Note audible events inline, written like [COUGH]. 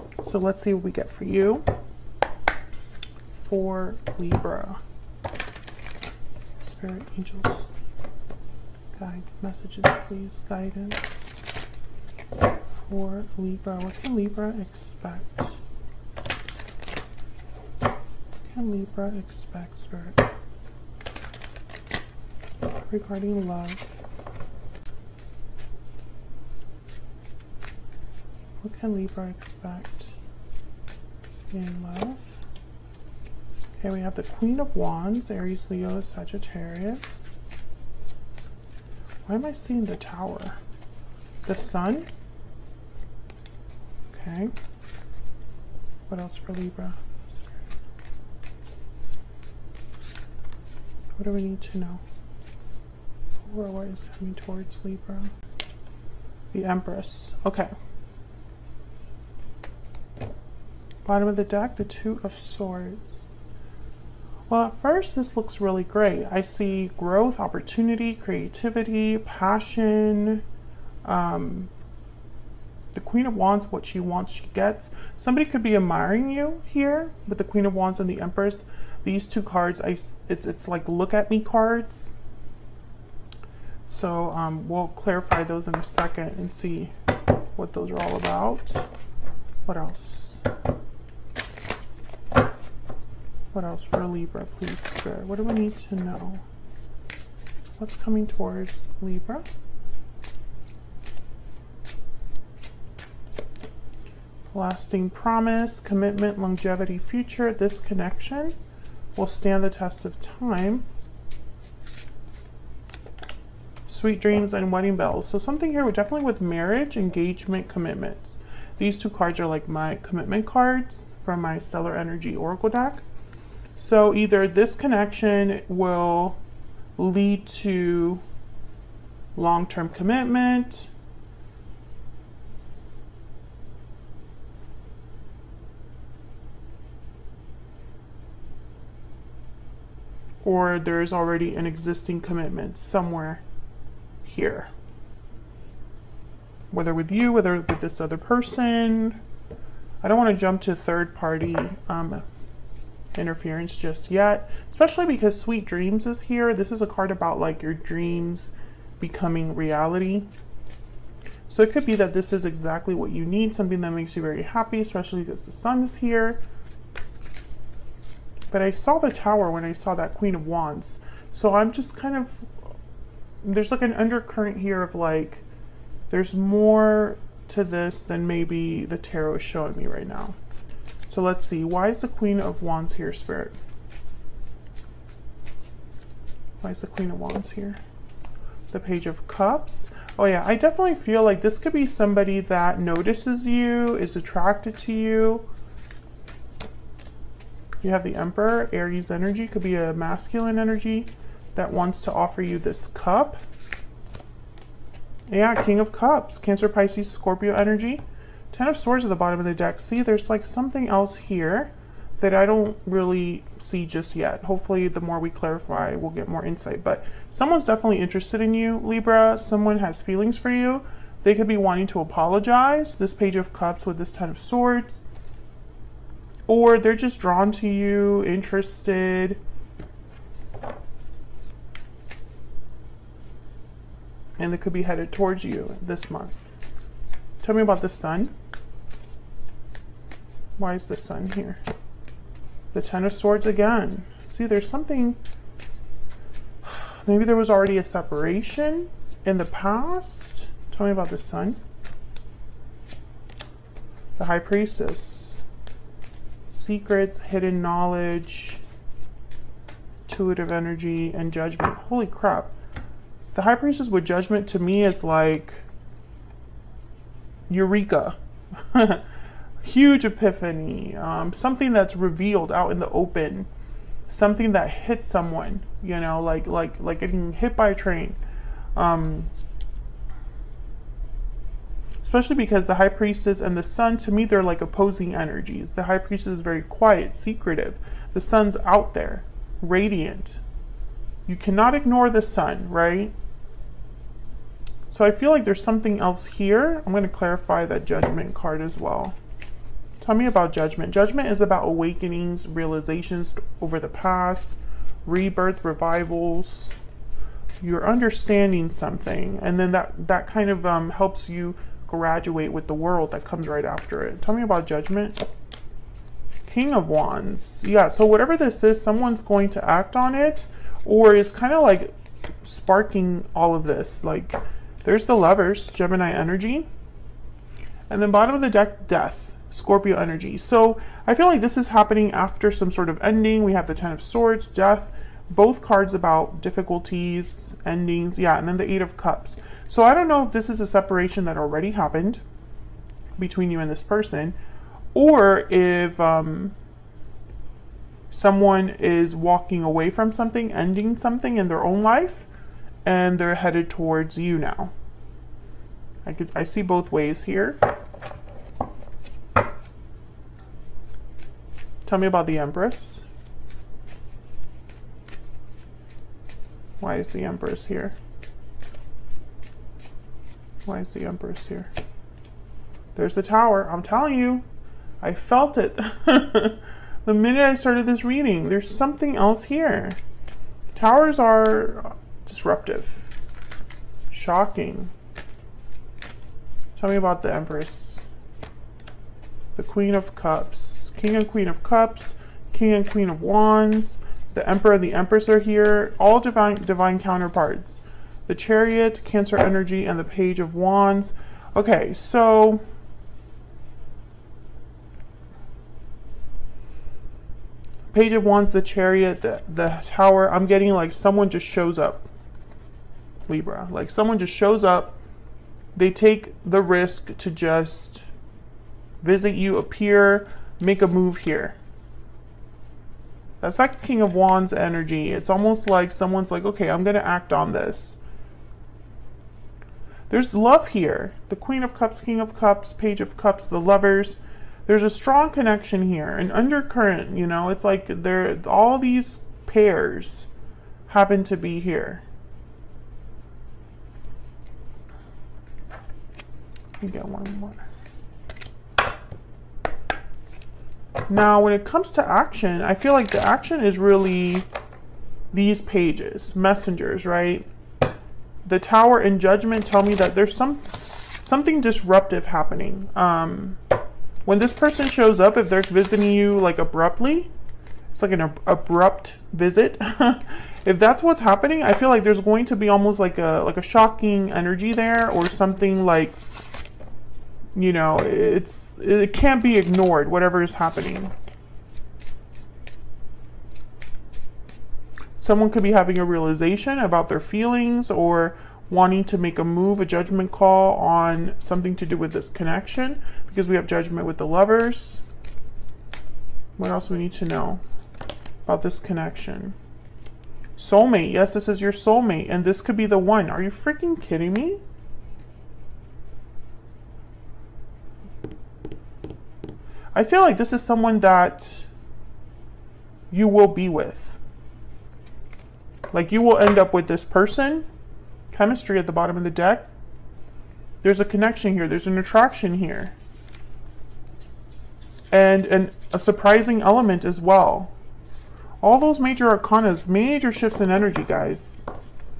So let's see what we get for you for Libra. Spirit angels, guides, messages, please, guidance for Libra. What can Libra expect? What can Libra expect, Spirit? Regarding love. What can Libra expect in love? Okay, we have the Queen of Wands, Aries, Leo, Sagittarius. Why am I seeing the Tower? The Sun? Okay. What else for Libra? What do we need to know? Or what is coming towards Libra? The Empress. Okay. Bottom of the deck, the Two of Swords. Well, at first, this looks really great. I see growth, opportunity, creativity, passion. Um, the Queen of Wands, what she wants, she gets. Somebody could be admiring you here with the Queen of Wands and the Empress. These two cards, I, it's, it's like look at me cards. So um, we'll clarify those in a second and see what those are all about. What else? What else for Libra, please, sir? What do we need to know? What's coming towards Libra? Lasting promise, commitment, longevity, future. This connection will stand the test of time. Sweet Dreams, and Wedding Bells. So something here, definitely with marriage, engagement, commitments. These two cards are like my commitment cards from my Stellar Energy Oracle deck. So either this connection will lead to long-term commitment, or there's already an existing commitment somewhere here. Whether with you, whether with this other person. I don't want to jump to third party um, interference just yet, especially because Sweet Dreams is here. This is a card about like your dreams becoming reality. So it could be that this is exactly what you need, something that makes you very happy, especially because the sun is here. But I saw the tower when I saw that Queen of Wands. So I'm just kind of there's like an undercurrent here of like there's more to this than maybe the tarot is showing me right now. So let's see. Why is the Queen of Wands here, Spirit? Why is the Queen of Wands here? The Page of Cups. Oh yeah, I definitely feel like this could be somebody that notices you, is attracted to you. You have the Emperor, Aries energy, could be a masculine energy that wants to offer you this cup. Yeah, King of Cups, Cancer, Pisces, Scorpio energy. Ten of Swords at the bottom of the deck. See, there's like something else here that I don't really see just yet. Hopefully, the more we clarify, we'll get more insight. But someone's definitely interested in you, Libra. Someone has feelings for you. They could be wanting to apologize. This Page of Cups with this Ten of Swords. Or they're just drawn to you, interested. And it could be headed towards you this month. Tell me about the sun. Why is the sun here? The Ten of Swords again. See, there's something. Maybe there was already a separation in the past. Tell me about the sun. The High Priestess. Secrets, hidden knowledge, intuitive energy, and judgment. Holy crap the high priestess with judgment to me is like eureka. [LAUGHS] Huge epiphany. Um, something that's revealed out in the open. Something that hits someone you know like like like getting hit by a train. Um, especially because the high priestess and the sun to me they're like opposing energies. The high priestess is very quiet secretive. The sun's out there radiant. You cannot ignore the sun, right? So I feel like there's something else here. I'm going to clarify that judgment card as well. Tell me about judgment. Judgment is about awakenings, realizations over the past, rebirth, revivals. You're understanding something, and then that that kind of um, helps you graduate with the world that comes right after it. Tell me about judgment. King of Wands. Yeah, so whatever this is, someone's going to act on it, or is kind of like sparking all of this. Like, there's the lovers, Gemini energy. And then bottom of the deck, death. Scorpio energy. So I feel like this is happening after some sort of ending. We have the Ten of Swords, Death, both cards about difficulties, endings. Yeah, and then the Eight of Cups. So I don't know if this is a separation that already happened between you and this person, or if um, someone is walking away from something, ending something in their own life, and they're headed towards you now. I could I see both ways here. Tell me about the Empress. Why is the Empress here? Why is the Empress here? There's the tower. I'm telling you, I felt it. [LAUGHS] the minute I started this reading, there's something else here. Towers are disruptive, shocking. Tell me about the Empress. The Queen of Cups. King and Queen of Cups, King and Queen of Wands, the Emperor and the Empress are here, all divine divine counterparts. The Chariot, Cancer energy, and the Page of Wands. Okay, so Page of Wands, the Chariot, the, the Tower. I'm getting like someone just shows up. Libra. Like someone just shows up. They take the risk to just visit you, appear, make a move here. That's like King of Wands energy. It's almost like someone's like, okay, I'm going to act on this. There's love here. The Queen of Cups, King of Cups, Page of Cups, the lovers. There's a strong connection here, an undercurrent, you know, it's like there all these pairs happen to be here. Me get one more. Now, when it comes to action, I feel like the action is really these pages, messengers, right? The tower and judgment tell me that there's some something disruptive happening. Um, when this person shows up, if they're visiting you like abruptly, it's like an ab abrupt visit. [LAUGHS] if that's what's happening, I feel like there's going to be almost like a like a shocking energy there, or something like you know, it's it can't be ignored, whatever is happening. Someone could be having a realization about their feelings or wanting to make a move, a judgment call on something to do with this connection because we have judgment with the lovers. What else we need to know about this connection? Soulmate. Yes, this is your soulmate, and this could be the one. Are you freaking kidding me? I feel like this is someone that you will be with. Like you will end up with this person. Chemistry at the bottom of the deck. There's a connection here. There's an attraction here. And an, a surprising element as well. All those major arcanas, major shifts in energy, guys.